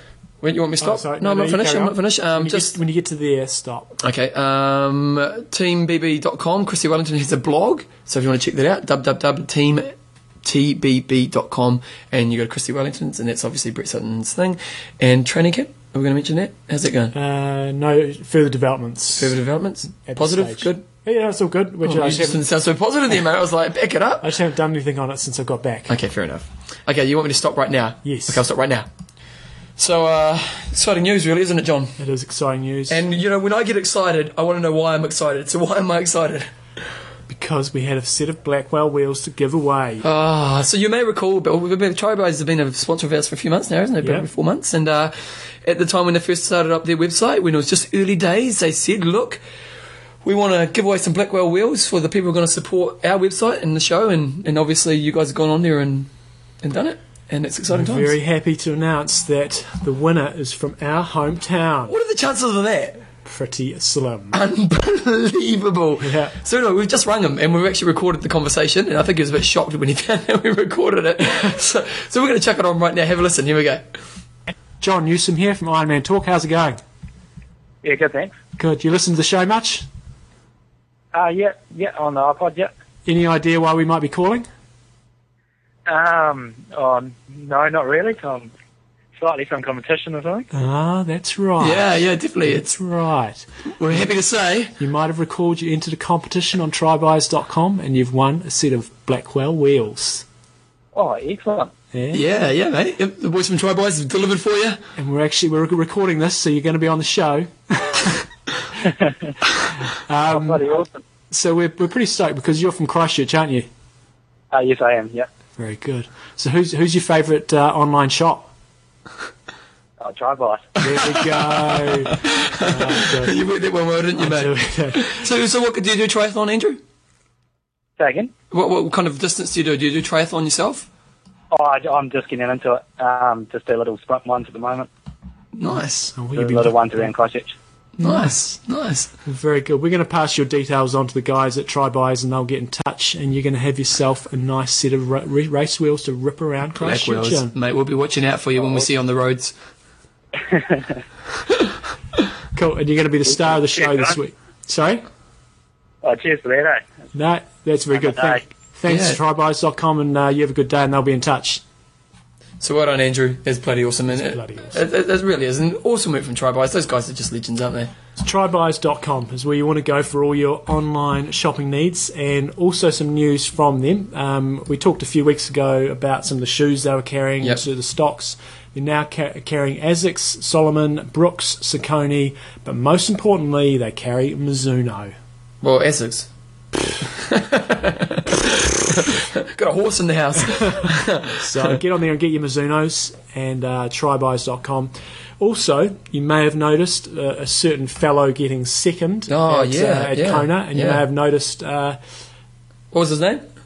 When you want me to stop? Oh, sorry. no, I'm not you finished. carry I'm on. not finished. Um, when you just get, when you get to there, stop. Okay, um, teambb.com. Chrissy Wellington has a blog, so if you want to check that out, www.teamtbb.com, and you go to Chrissy Wellington's, and that's obviously Brett Sutton's thing. And training camp, are we going to mention that? How's it going? Uh, no further developments. Further developments? At this Positive? stage. Good? Yeah, yeah, it's all good. Which Oh, I, you just just haven't, didn't sound so positive there, mate. I was like, back it I up. just haven't done anything on it since I got back. Okay, fair enough. Okay, you want me to stop right now? Yes. Okay, I'll stop right now. So, uh, exciting news, really, isn't it, John? It is exciting news And, you know, when I get excited, I want to know why I'm excited. So, why am I excited? because we had a set of Blackwell wheels to give away. Ah, so you may recall, but we've been Tribos have been a sponsor of ours for a few months now, hasn't it? Yeah. About four months. And uh, at the time when they first started up their website, when it was just early days, they said, "Look, we want to give away some Blackwell wheels for the people who are going to support our website and the show." And, and obviously, you guys have gone on there and, and done it, and it's I'm exciting times. very happy to announce that the winner is from our hometown. What are the chances of that? Pretty slim. Unbelievable. Yeah. So no, we've just rung him and we've actually recorded the conversation and I think he was a bit shocked when he found out we recorded it. So, so we're going to chuck it on right now. Have a listen. Here we go. John Newsom here from Iron Man Talk. How's it going? Yeah, good, thanks. Good. You listen to the show much? Uh, yeah, yeah, on the iPod, yeah. Any idea why we might be calling? Um, oh, no, not really. 'cause I'm slightly from competition or something. Ah, that's right. Yeah, yeah, definitely. It's That's right. we're happy to say You might have recalled you entered a competition on trybuyers.com and you've won a set of Blackwell wheels. Oh, excellent. Yeah. Yeah, yeah, mate. Yep, The boys from Try Boys have delivered for you. And we're actually we're recording this, so you're going to be on the show. Oh, Bloody awesome. So we're, we're pretty stoked because you're from Christchurch, aren't you? Uh, yes, I am, yeah. Very good. So who's who's your favourite uh, online shop? I'll try by. There we go. You worked that one well, didn't you, So, mate? uh, So, so what do you do a triathlon, Andrew? Second. What, what kind of distance do you do? Do you do triathlon yourself? Oh, I, am just getting into it. Um, just do little sprint ones at the moment. Nice, we'll Do be- little ones around Christchurch. nice, nice. Very good. We're going to pass your details on to the guys at Trybuyers and they'll get in touch and you're going to have yourself a nice set of ra- re- race wheels to rip around Black Christchurch. wheels, in. mate. We'll be watching out for you when we see you on the roads. Cool. And you're going to be the star of the show this week. Sorry? Oh, cheers for that, eh? No, that's very good. Have a Thank, thanks, Yeah. tribeyes.com, and uh, you have a good day, and they'll be in touch. So well done, Andrew. That's bloody awesome, isn't it? bloody awesome. It, it- it really is. And awesome work from Tribe Eyes. Those guys are just legends, aren't they? Tribuyes.com is where you want to go for all your online shopping needs and also some news from them. Um, we talked a few weeks ago about some of the shoes they were carrying, Yep. so the stocks. They're now ca- carrying Asics, Solomon, Brooks, Saucony, but most importantly, they carry Mizuno. Well, Essex. Got a horse in the house. So get on there and get your Mizunos and uh, trybuys.com. Also, you may have noticed uh, a certain fellow getting second Oh, at, yeah, uh, at yeah, Kona, and you yeah. may have noticed uh, What was his name?